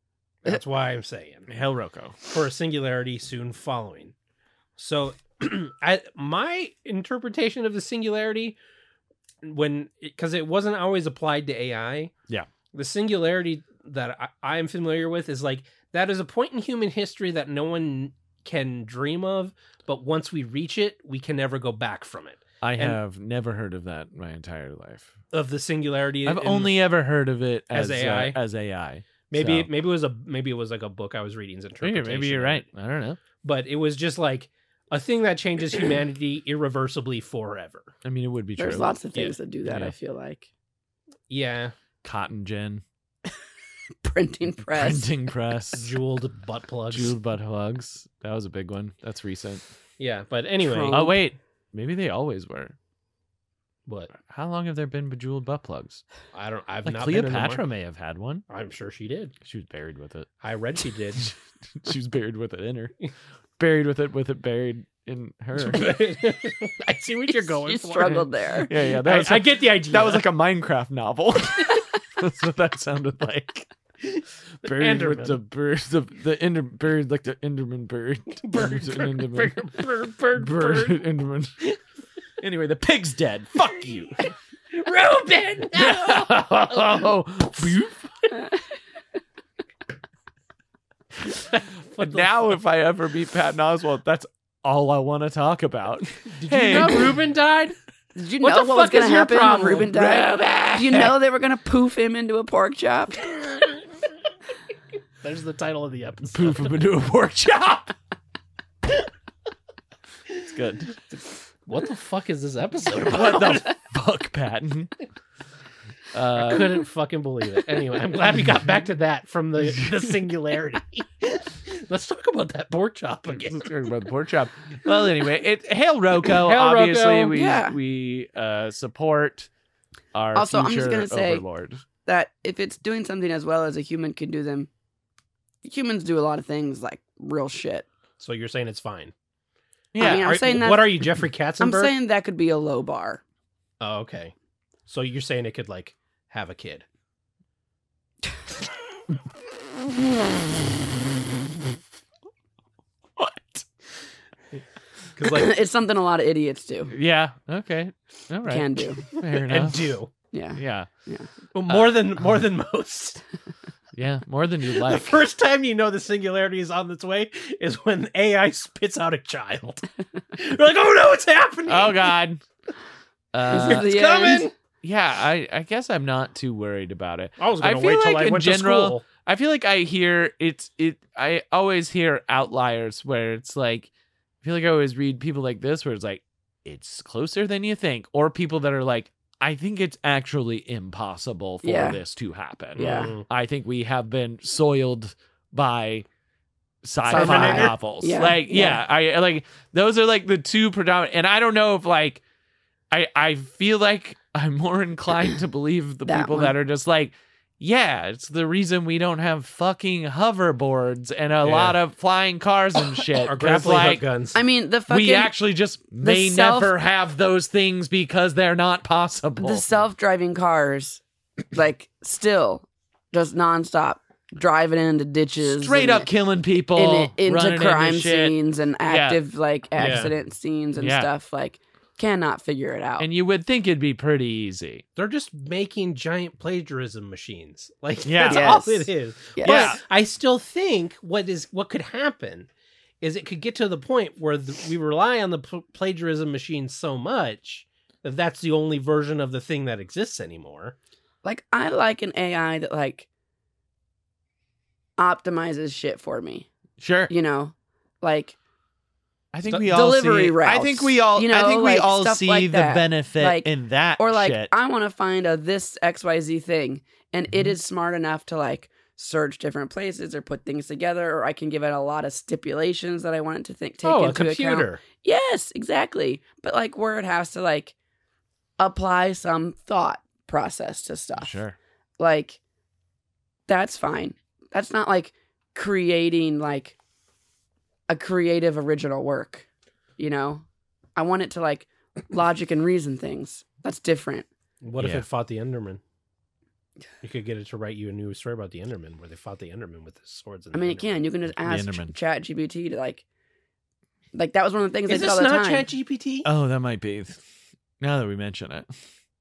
that's why I'm saying Hell Rocco. for a singularity soon following. So, I, my interpretation of the singularity, when because it wasn't always applied to AI, Yeah. the singularity that I, I am familiar with is like that is a point in human history that no one can dream of, but once we reach it, we can never go back from it. I And- have never heard of that my entire life. Of the singularity, I've in- only ever heard of it as, As AI? AI. as AI. maybe so- maybe it was a maybe it was like a book I was reading's Maybe, interpretation. maybe you're of right. it. I don't know. but it was just like a thing that changes humanity irreversibly forever. I mean, it would be There's true. lots of Yeah. things that do that, Yeah. I feel like. Yeah, Cotton gin, Printing press. printing press, jeweled butt plugs. jeweled butt hugs. That was a big one. That's recent. Yeah, but anyway, Trunk. Oh wait, maybe they always were. what How long have there been bejeweled butt plugs? I don't. I've Like not been in the Cleopatra market. may have had one. I'm sure she did. She was buried with it. I read she did. she was buried with it in her. Buried with it, with it buried in her. I see what you're going you for. struggled there. Yeah, yeah. That I, was I get the idea. that was like a Minecraft novel. That's what that sounded like. Buried Enderman. with the bird, the the ender bird, like the Enderman bird. bird, Enderman- bird, Enderman. bird, bird, bird, Bird, bird. Enderman. Anyway, the pig's dead. Fuck you. Reuben. No! but What the now, if I ever meet Patton Oswald, that's all I want to talk about. Did Hey. you know Reuben died? Did you What know the what was fuck is going to your happen when problem, Ruben died? Reuben? Do you know they were going to poof him into a pork chop? There's the title of the episode. Poof him into a pork chop. it's good. What the fuck is this episode? What the fuck, Patton? I Uh, couldn't fucking believe it. Anyway, I'm glad we got back to that from the, the singularity. Let's talk about that pork chop again. Let's talk about the pork chop. Well, anyway, it hail Rocco. Hail Rocco. obviously, we Yeah. we uh, support our Also, I'm just future gonna say- overlord. that if it's doing something as well as a human can do them, humans do a lot of things like real shit. So you're saying it's fine? Yeah. I mean, I'm Are- saying that- What are you, Jeffrey I'm Katzenberg? saying that could be a low bar. Oh, okay. So you're saying it could like have a kid? What? Because like it's something a lot of idiots do. Yeah. Okay. All right. Can do. Fair and enough. do Yeah. Yeah. Uh, Well, more than more than most. Yeah. More than you The like. first time you know the singularity is on its way is when AI spits out a child. You're like, oh no, it's happening. oh God. This Uh, is it's the coming. end. yeah. I I guess I'm not too worried about it. I was I gonna feel wait till like I in went general- to school. I feel like I hear it's it. I always hear outliers where it's like. I feel like I always read people like this where it's like it's closer than you think, or people that are like, I think it's actually impossible for Yeah. this to happen. Yeah. Mm. I think we have been soiled by sci-fi Terminator. novels. Yeah, Like, yeah. yeah. I like those are like the two predominant. And I don't know if like I I feel like I'm more inclined to believe the That people one. that are just like, yeah, it's the reason we don't have fucking hoverboards and a lot of flying cars and shit. Or It's grappling hook like guns. I mean, the fucking we actually just may self- never have those things because they're not possible. the self-driving cars, like, still just nonstop driving into ditches, Straight and up killing people, in, into running crime shit. scenes and active like Yeah. accident scenes and Yeah. stuff. Like, cannot figure it out. and you would think it'd be pretty easy. They're just making giant plagiarism machines. Like Yeah. that's Yes. all it is. Yes. But Yeah. I still think what is what could happen is it could get to the point where the, we rely on the pl- plagiarism machine so much that that's the only version of the thing that exists anymore. Like I like an AI that like optimizes shit for me. Sure. You know, like I think Stu- we all delivery see. I routes, think we all. you I know, think we like, all stuff see like the that. benefit Like- in that. or like shit. I want to find a this XYZ thing and it Mhm. is smart enough to like search different places or put things together or I can give it a lot of stipulations that I want it to think take oh, a into account. computer. Yes, exactly. But like Word has to like apply some thought process to stuff. sure. Like that's fine. That's not like creating like a creative original work, you know? I want it to like logic and reason things. That's different. What if Yeah. it fought the Enderman? You could get it to write you a new story about the Enderman, where they fought the Enderman with the swords. And I the mean, it Enderman. can. You can just The ask Enderman. Chat GPT to like like that was one of the things Is I did all this the not time. ChatGPT? Oh, that might be. Now that we mention it,